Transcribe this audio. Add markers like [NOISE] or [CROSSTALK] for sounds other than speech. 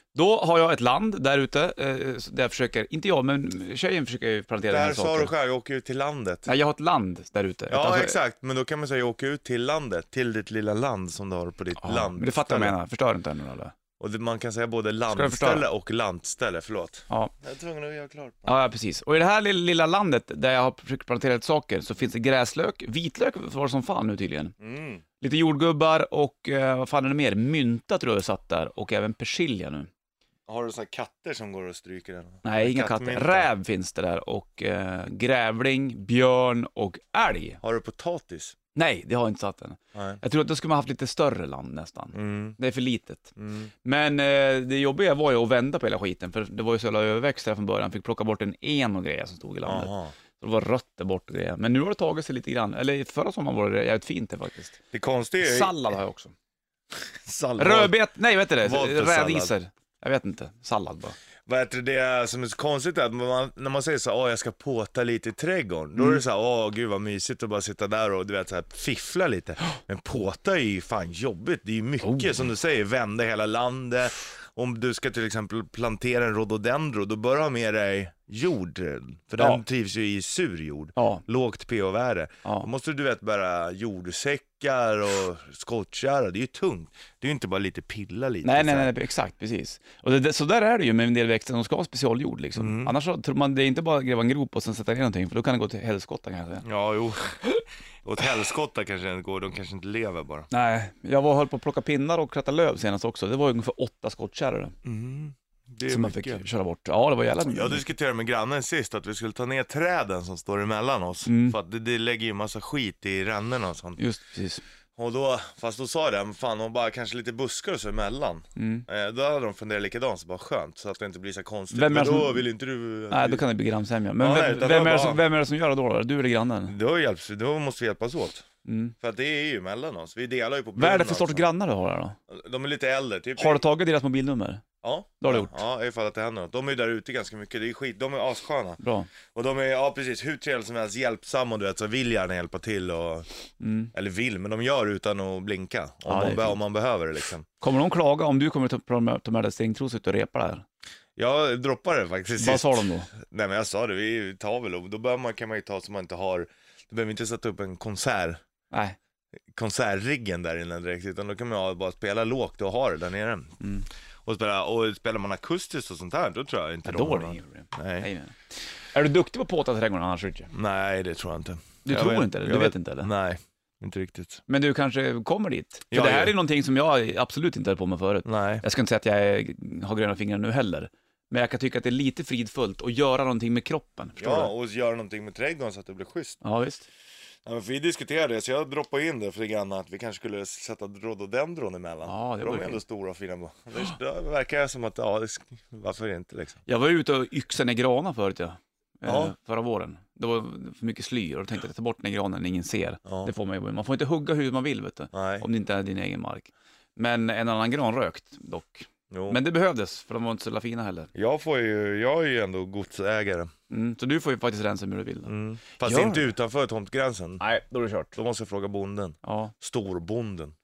Då har jag ett land där ute, eh, så där jag försöker, inte jag men tjejen försöker ju plantera den här Där sa du saker. själv, åka ut till landet. Nej, jag har ett land där ute. Ja, Ett- alltså- exakt. Men då kan man säga åka ut till landet, till ditt lilla land som du har på ditt Ja, land. men du fattar vad jag menar, förstör inte nu eller? Och det, man kan säga både jag förstå? landställe och lantställe, förlåt. Ja. Jag är tvungen att göra klart. Ja, ja, precis. Och i det här lilla, lilla landet där jag har försökt plantera lite saker så finns det gräslök, vitlök var det som fan nu tydligen. Mm. Lite jordgubbar och eh, vad fan är det mer? Mynta tror jag satt där och även persilja nu. Har du såna katter som går och stryker den? Nej, inga katter. Kattmynta. Räv finns det där och eh, grävling, björn och älg. Har du potatis? Nej, det har jag inte satt än. Nej. Jag tror att då skulle man haft lite större land nästan. Mm. Det är för litet. Mm. Men eh, det jobbiga var ju att vända på hela skiten, för det var ju så jävla överväxt där från början. Fick plocka bort en en och grejer som stod i landet. Aha. Så det var rött där bort och grejer. Men nu har det tagit sig lite grann. Eller förra sommaren var det jävligt fint det faktiskt. Det konstiga är Sallad har jag också. Sallad. Rödbet, nej vet du det? Vad för Rädisor. Jag vet inte. Sallad bara. Vad heter det, det som är så konstigt är att man, när man säger så här, åh jag ska påta lite i trädgården, då Mm. är det så här, åh gud vad mysigt att bara sitta där och du vet så här, [GASPS] fiffla lite. Men påta är ju fan jobbigt, det är ju mycket Oh. som du säger, vända hela landet. Om du ska till exempel plantera en rhododendro, då bör du ha med dig jord, Ja. för den trivs ju i sur jord. Ja. Lågt pH-värde. Ja. Då måste du du vet bära jordsäckar och skottkärra, det är ju tungt. Det är ju inte bara lite pilla lite. Nej, så nej, här. nej, nej, exakt, precis. Och det, det, så där är det ju med en del växter, de ska ha specialjord liksom. Mm. Annars så tror man, det är inte bara att gräva en grop och sen sätta ner någonting, för då kan det gå till helskotta kanske. Ja, jo. Åt helskotta kanske den går, de kanske inte lever bara. Nej, jag var höll på att plocka pinnar och kratta löv senast också. Det var ungefär åtta skottkärror Det är som man mycket. fick köra bort. Ja, det var jävla Jag diskuterade med grannen sist att vi skulle ta ner träden som står emellan oss. Mm. För att det, det lägger ju massa skit i rännorna och sånt. Just precis. Och då, fast då sa jag det, men fan de bara kanske lite buskar och så emellan. Mm. Eh, då hade de funderat likadant, så bara skönt. Så att det inte blir så konstigt. Vem är men det då som- vill inte du... Nej, då kan det bli grannsämja. Men Ja, nej, vem, vem, utan det är var det som, bara- vem är det som gör det då? då? Du eller grannen? Då, hjälps, vi- då måste vi hjälpas åt. Mm. För att det är ju mellan oss. Vi delar ju på Vad är det byn för och sorts sånt. grannar du har här då? De är lite äldre, typ Har du tagit deras mobilnummer? Ja, Det har du ja, gjort. Ja, ifall att det händer något. De är ju där ute ganska mycket, det är skit, de är assköna. Bra. Och de är, ja precis, hur trevliga som helst, hjälpsamma och du vet, så vill gärna hjälpa till och, Mm. eller vill, men de gör utan att blinka. Om, Ja, det är man, be- fint. om man behöver det liksom. Kommer de klaga om du kommer ta, ta med- ta med dig stringtrosor ut och repa det här? Jag droppade det faktiskt Vad sist. sa de då? Nej men jag sa det, vi tar väl och då behöver man, kan man ju ta så man inte har, du behöver inte sätta upp en konsert, Nej. konsertriggen där inne direkt, utan då kan man ju bara spela lågt och ha det där nere. Mm. Och, spela, och spelar man akustiskt och sånt här, då tror jag inte Ja, de då har är det någon- inget problem. Nej. Nej, men. Är du duktig på att påta trädgården annars Richie? Nej, det tror jag inte. Du jag tror inte det? Du jag vet inte, eller? Nej, inte riktigt. Men du kanske kommer dit? För Ja, det här ja. är någonting som jag absolut inte höll på med förut. Nej. Jag ska inte säga att jag är, har gröna fingrar nu heller, men jag kan tycka att det är lite fridfullt att göra någonting med kroppen. Förstår Ja, du? och göra någonting med trädgården så att det blir schysst. Ja, visst. Ja, men för vi diskuterade det, så jag droppade in det för grannar att vi kanske skulle sätta rhododendron emellan. Ja, det för de vore är ändå fint. stora och fina. Det, det verkar som att, ja, det, sk- varför inte liksom? Jag var ute och yxade ner granar förut, ja. Eh, Ja. Förra våren. Det var för mycket sly och då tänkte jag ta bort den här granen ingen ser. Ja. Det får man, ju- man får inte hugga hur man vill, vet du. Nej, Om det inte är din egen mark. Men en annan gran rökt dock. jo. Men det behövdes, för de var inte så jävla fina heller. Jag får ju, jag är ju ändå godsägare. Mm, så du får ju faktiskt rensa hur du vill. Då. Mm. Fast Gör inte det. utanför tomtgränsen. Nej, då är det kört. Då måste jag fråga bonden. Ja, Storbonden.